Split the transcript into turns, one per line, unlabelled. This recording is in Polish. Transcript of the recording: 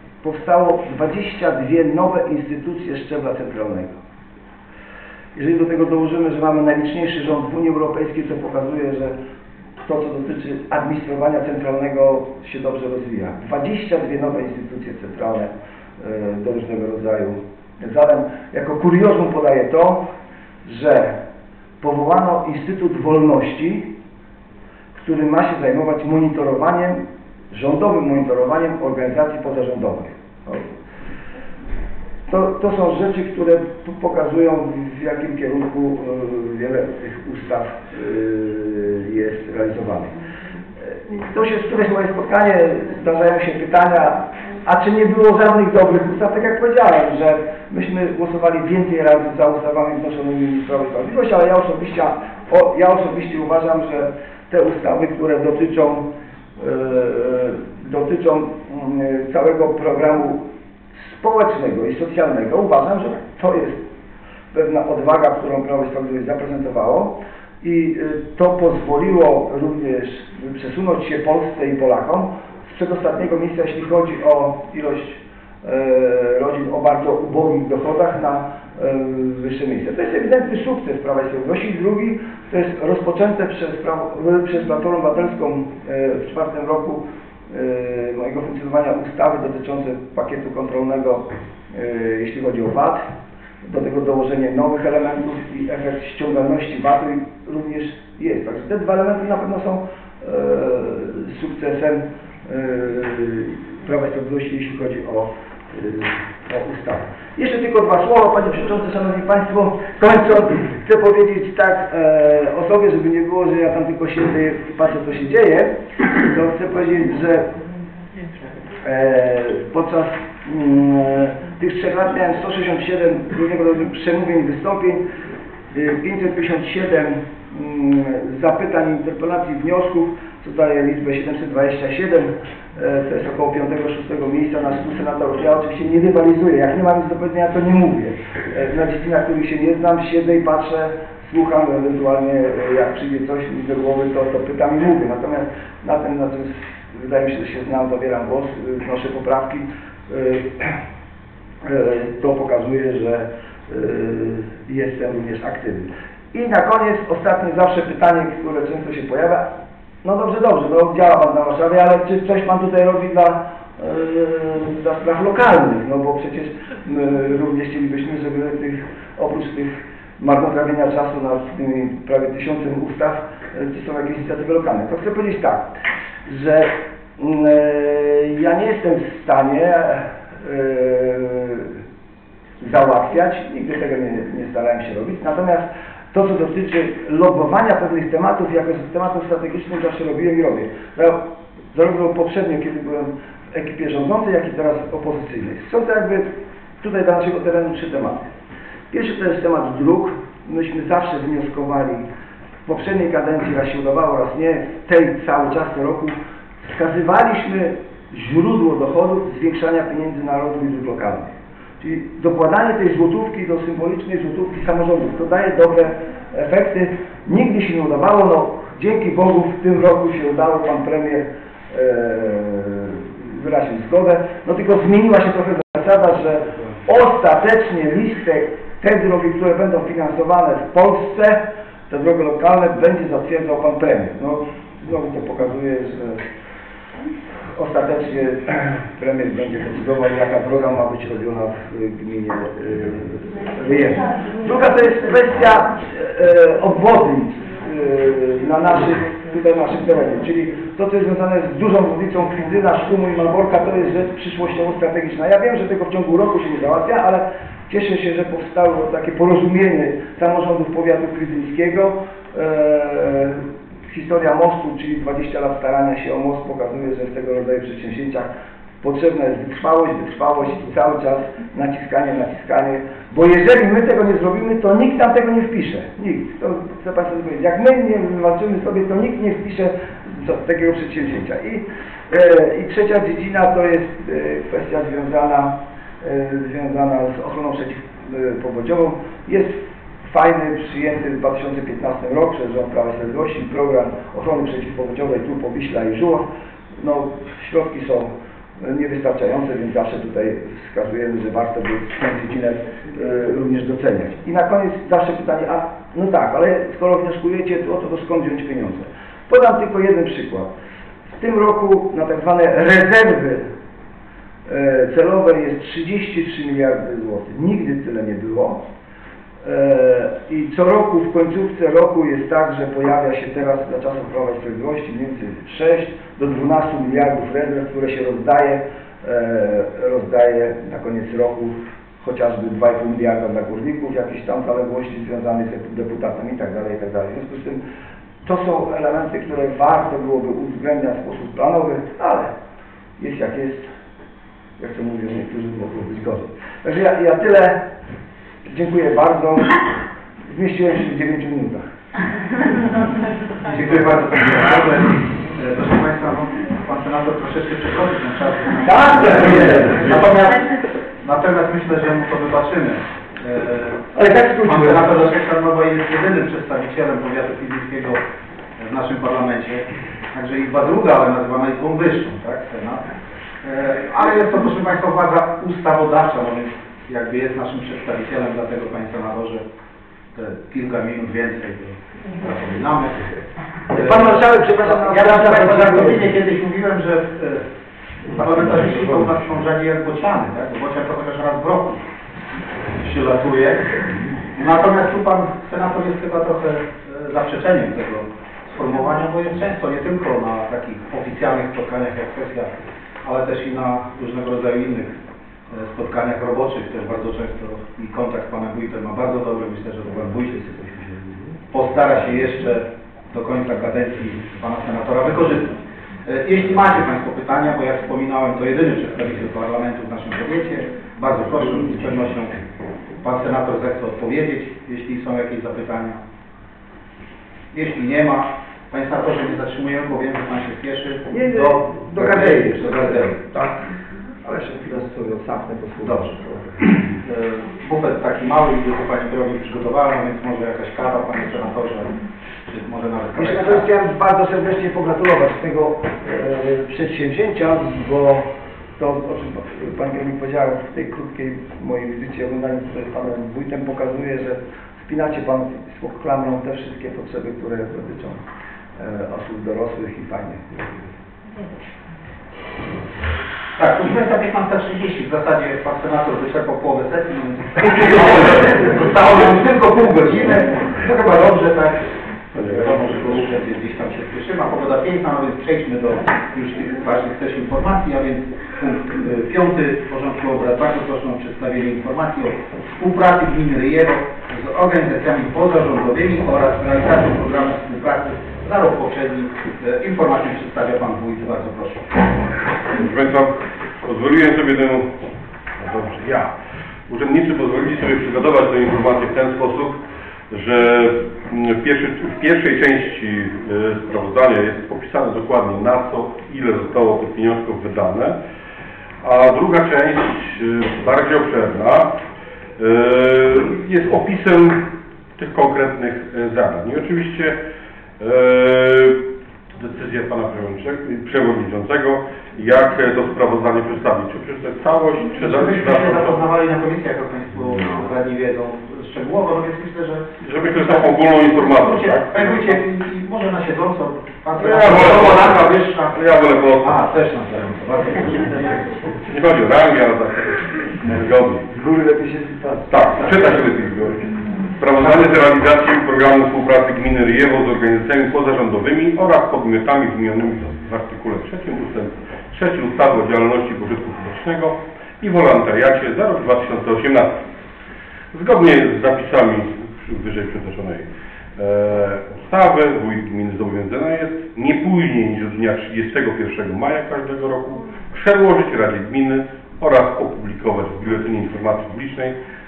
powstało 22 nowe instytucje szczebla centralnego. Jeżeli do tego dołożymy, że mamy najliczniejszy rząd w Unii Europejskiej, to pokazuje, że to, co dotyczy administrowania centralnego się dobrze rozwija. 22 nowe instytucje centralne e, do różnego rodzaju zadań. Jako kuriozum podaję to, że powołano Instytut Wolności, który ma się zajmować monitorowaniem, rządowym monitorowaniem organizacji pozarządowych. To, to są rzeczy, które pokazują w jakim kierunku e, wiele tych ustaw e, jest realizowanych. E, To się któreś moje spotkanie, zdarzają się pytania, a czy nie było żadnych dobrych ustaw? Tak jak powiedziałem, że myśmy głosowali więcej razy za ustawami wnoszonymi z Prawa i Sprawiedliwości, ale ja osobiście, o, ja osobiście uważam, że te ustawy, które dotyczą, dotyczą mm, całego programu społecznego i socjalnego, uważam, że to jest pewna odwaga, którą Prawo i Sprawiedliwość zaprezentowało i y, to pozwoliło również przesunąć się Polsce i Polakom z przedostatniego miejsca, jeśli chodzi o ilość e, rodzin o bardzo ubogich dochodach na e, wyższe miejsce. To jest ewidentny sukces Prawa i Sprawiedliwości. Drugi, to jest rozpoczęte przez, prawo, przez Platformę Obywatelską e, w czwartym roku mojego funkcjonowania ustawy dotyczące pakietu kontrolnego, e, jeśli chodzi o VAT. Do tego dołożenie nowych elementów i efekt ściągalności VAT-u również jest. Także te dwa elementy na pewno są e, sukcesem Prawa i Sprawiedliwości, jeśli chodzi o, o ustawę. Jeszcze tylko dwa słowa, Panie Przewodniczący, Szanowni Państwo. Kończąc, chcę powiedzieć tak e, o sobie, żeby nie było, że ja tam tylko siedzę i patrzę, co się dzieje, to chcę powiedzieć, że e, podczas mm, tych trzech lat miałem 167 różnego rodzaju przemówień, wystąpień, y, 557 mm, zapytań, interpelacji, wniosków, co daje liczbę 727, e, to jest około 5-6 miejsca na 100 senatorów. Ja oczywiście nie rywalizuję, jak nie mam nic do powiedzenia, to nie mówię. E, Na dziedzinach, których się nie znam, siedzę i patrzę, słucham, ewentualnie e, jak przyjdzie coś mi do głowy, to, to pytam i mówię. Natomiast na tym, na czym wydaje mi się, że się znam, zabieram głos, wnoszę poprawki. E, to pokazuje, że e, jestem również aktywny. I na koniec ostatnie zawsze pytanie, które często się pojawia. No dobrze, dobrze, no działa Pan na Warszawie, ale czy coś Pan tutaj robi dla, e, dla spraw lokalnych? No bo przecież my również chcielibyśmy, żeby tych, oprócz tych marnotrawienia czasu nad tymi prawie tysiącem ustaw, e, czy są jakieś inicjatywy lokalne. To chcę powiedzieć tak, że e, ja nie jestem w stanie e, załatwiać, nigdy tego nie, nie starałem się robić, natomiast to, co dotyczy logowania pewnych tematów, jako tematów strategicznych zawsze robiłem i robię. Ja, zarówno poprzednio, kiedy byłem w ekipie rządzącej, jak i teraz opozycyjnej. Są to jakby tutaj dla naszego terenu trzy tematy. Pierwszy to jest temat dróg. Myśmy zawsze wnioskowali w poprzedniej kadencji, raz się udawało, raz nie, tej cały czas co roku wskazywaliśmy źródło dochodów zwiększania pieniędzy narodu i dróg lokalnych. Czyli dokładanie tej złotówki do symbolicznej złotówki samorządów. To daje dobre efekty. Nigdy się nie udawało. No, dzięki Bogu w tym roku się udało. Pan premier e, wyraził zgodę. No tylko zmieniła się trochę zasada, że ostatecznie listę te drogi, które będą finansowane w Polsce, te drogi lokalne, będzie zatwierdzał pan premier. No, znowu to pokazuje, że ostatecznie premier będzie decydował, jaka droga ma być robiona w gminie Wyjeżdża. Druga to jest kwestia e, obwodnic e, na naszych tutaj naszym terenie. Czyli to, co jest związane z dużą różnicą Kwidzyna, Sztumu i Malborka, to jest rzecz przyszłościowo strategiczna. Ja wiem, że tego w ciągu roku się nie załatwia, ale cieszę się, że powstało takie porozumienie samorządów powiatu kwidzyńskiego. Eee, historia mostu, czyli 20 lat starania się o most pokazuje, że w tego rodzaju przedsięwzięciach potrzebna jest wytrwałość, wytrwałość i cały czas naciskanie, naciskanie, bo jeżeli my tego nie zrobimy, to nikt nam tego nie wpisze. Nikt. To chcę Państwu powiedzieć. Jak my nie wywalczymy sobie, to nikt nie wpisze takiego przedsięwzięcia. I, e, I trzecia dziedzina to jest e, kwestia związana, e, związana z ochroną przeciwpowodziową. Jest fajny, przyjęty w 2015 roku przez rząd Prawa i Sprawiedliwości program ochrony przeciwpowodziowej tu po Wiśla i Żuław. No, środki są niewystarczające, więc zawsze tutaj wskazujemy, że warto by tę dziedzinę e, również doceniać. I na koniec zawsze pytanie, a no tak, ale skoro wnioskujecie to, to skąd wziąć pieniądze? Podam tylko jeden przykład. W tym roku na tak zwane rezerwy e, celowe jest 33 miliardy złotych. Nigdy tyle nie było. E, I co roku, w końcówce roku jest tak, że pojawia się teraz za czasów Prawa i Sprawiedliwości więcej 6 do 12 miliardów rezerw, które się rozdaje, e, rozdaje na koniec roku chociażby 2,5 miliarda dla górników, jakieś tam zaległości związane z deputatem i tak dalej, i tak. W związku z tym to są elementy, które warto byłoby uwzględniać w sposób planowy, ale jest jak jest. Jak to mówią niektórzy, mogło być gorzej. Także ja, ja tyle. Dziękuję bardzo. Zmieściłem się w 9 minutach.
Dziękuję bardzo. E, Proszę Państwa, Pan Senator troszeczkę przekroczył ten czas.
Tak, tak jest.
Natomiast, natomiast myślę, że mu to wybaczymy. E,
Ale tak
Pan
skróciłem.
Senator Leszek jest jedynym przedstawicielem powiatu fizycznego w naszym parlamencie. Także Izba druga, ale nazywana Izbą wyższą, tak, Senat. E, Ale jest to, proszę Państwa, władza ustawodawcza, no więc jakby jest naszym przedstawicielem, dlatego Panie Senatorze te kilka minut więcej to zapominamy.
Pan marszałek, przepraszam,
Ja
na
na Państwa
na-
zakończenie kiedyś mówiłem, że parlamentarzyści u nas są rzadziej jak bociany, tak? Bo bocian to chociaż raz w roku przylatuje. Natomiast tu Pan Senator jest chyba trochę e, zaprzeczeniem tego sformułowania, bo jest często nie tylko na takich oficjalnych spotkaniach jak sesja, ale też i na różnego rodzaju innych spotkaniach roboczych też bardzo często i kontakt z Panem Wójtem ma bardzo dobry. Myślę, że to Pan Wójt postara się jeszcze do końca kadencji Pana Senatora wykorzystać. E, Jeśli macie Państwo pytania, bo jak wspominałem, to jedyny przedstawiciel parlamentu w naszym powiecie, bardzo proszę, z pewnością Pan Senator zechce odpowiedzieć, jeśli są jakieś zapytania. Jeśli nie ma, Panie Senatorze, nie zatrzymujemy, bo wiem, że Pan się spieszy
Nie, nie,
do,
do. Tak. Ale jeszcze chwilę sobie odsapnę posłuchać.
Dobrze. E, Bufet taki mały i to Pani Kierownik przygotowała, no więc może jakaś kawa, Panie Senatorze, czy może nawet
Jeszcze
kawałek
raz chciałem bardzo serdecznie pogratulować tego e, przedsięwzięcia, bo to, o czym Pan Kierownik powiedział w tej krótkiej mojej wizycie, oglądaniu tutaj z Panem Wójtem, pokazuje, że spinacie Pan z klamrą te wszystkie potrzeby, które dotyczą e, osób dorosłych i fajnie.
Tak, proszę Państwa, 15.30 w zasadzie Pan Senator wyczerpał połowę sesji, no więc zostało nam tylko pół godziny. To chyba dobrze, tak? Wiadomo, że go ruszać gdzieś tam się spieszymy, a pogoda piękna, no więc przejdźmy do już tych ważnych też informacji, a więc punkt y, piąty porządku obrad. Bardzo proszę o przedstawienie informacji o współpracy gminy Ryjewo z organizacjami pozarządowymi oraz realizacją programu współpracy za rok poprzedni. Y, Informację przedstawia Pan Wójt, bardzo proszę.
Proszę Państwa, pozwoliłem sobie tę, no dobrze, ja, urzędnicy pozwolili sobie przygotować tę informację w ten sposób, że mm, w, pierwszy, w pierwszej części e, sprawozdania jest popisane dokładnie na co, ile zostało tych pieniążków wydane, a druga część, e, bardziej obszerna, e, jest opisem tych konkretnych e, zadań. I oczywiście e, decyzja pana przewodniczącego- przewodniczącego, jak to sprawozdanie przedstawić. Czy przeczytać całość, czy
Żebyśmy się zapoznawali na komisjach, jak Państwo dokładnie wiedzą szczegółowo, no więc myślę, że...
Żeby ktoś taką ogólną informację, tak?
Pamiętajcie, i może na siedząco, pan
Ja wolę
Polaka wyższa.
Ja wolę po...
A, też na siedząco, bardzo.
Nie chodzi o rangę, ale tak zgodnie.
Z góry lepiej się.
Tak, czytać lepiej z góry. Sprawozdanie z realizacji programu współpracy gminy Ryjewo z organizacjami pozarządowymi oraz podmiotami wymienionymi w artykule 3 ust. 3 ustawy o działalności pożytku publicznego i wolontariacie za rok 2018. Zgodnie z zapisami wyżej przytoczonej e, ustawy wójt gminy zobowiązany jest nie później niż do dnia 31 maja każdego roku przedłożyć Radzie Gminy oraz opublikować w Biuletynie Informacji Publicznej